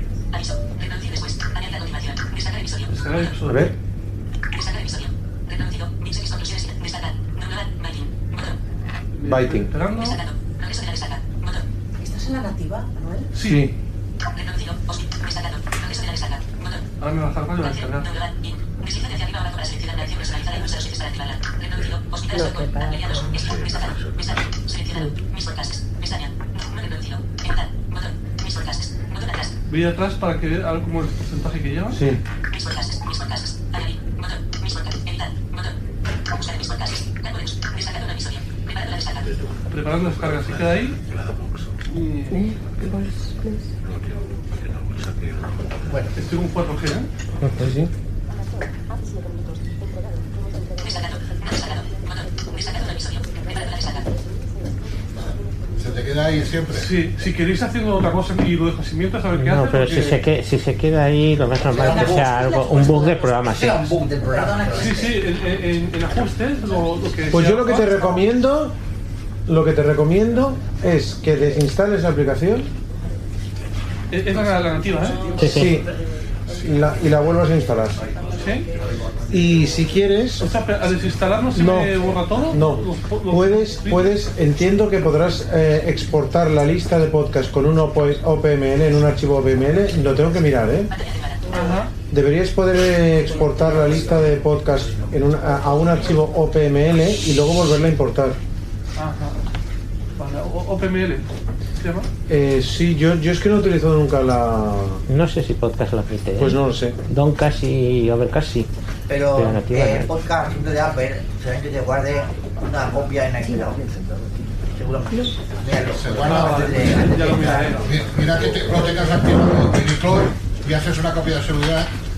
Descargar el episodio. A ver. Biting. Esperando. ¿Estás en la nativa, Manuel? Sí. Ahora me va a bajar para descargar. Voy atrás para que vea a ver cómo es el porcentaje que lleva. Sí. Preparando descargas. ¿Se queda ahí? Eh, Bueno. Estoy con 4G, ¿eh? Sí, sí. Se te queda ahí siempre. Sí, si queréis haciendo otra cosa y lo dejo así mientras a ver qué No, hace, pero si porque- se, que- si se queda ahí, lo más normal es que sea algo, un bug del programa, sí. Sí, sí, en, en- en ajustes lo, lo que Pues sea. yo lo que te recomiendo, lo que te recomiendo es que desinstales la aplicación Es, es la nativa, ¿eh? sí, y, la, y la vuelvas a instalar. ¿Sí? Y si quieres, O sea, pero al desinstalarlo se No. me borra Ah, todo. no, puedes, puedes, entiendo que podrás eh, exportar la lista de podcast con un OP- OPML en un archivo OPML, lo tengo que mirar, ¿eh? Ajá. Deberías poder eh, exportar la lista de podcast en un- a, a un archivo OPML y luego volverla a importar. Ajá. ah, Vale, o- OpenML. ¿Se llama? Eh, sí, yo, yo es que no he utilizado nunca la... No sé si podcast la apriete. ¿eh? Pues no lo sé. Don casi, overcast sí. Pero nativa eh, no. podcast siempre de Apple, será que te guarde una copia en iCloud. Seguramente. Míralo, se guarda antes de- antes de entrar. Mira, mira que te, lo tengas activado en el cloud y haces una copia de seguridad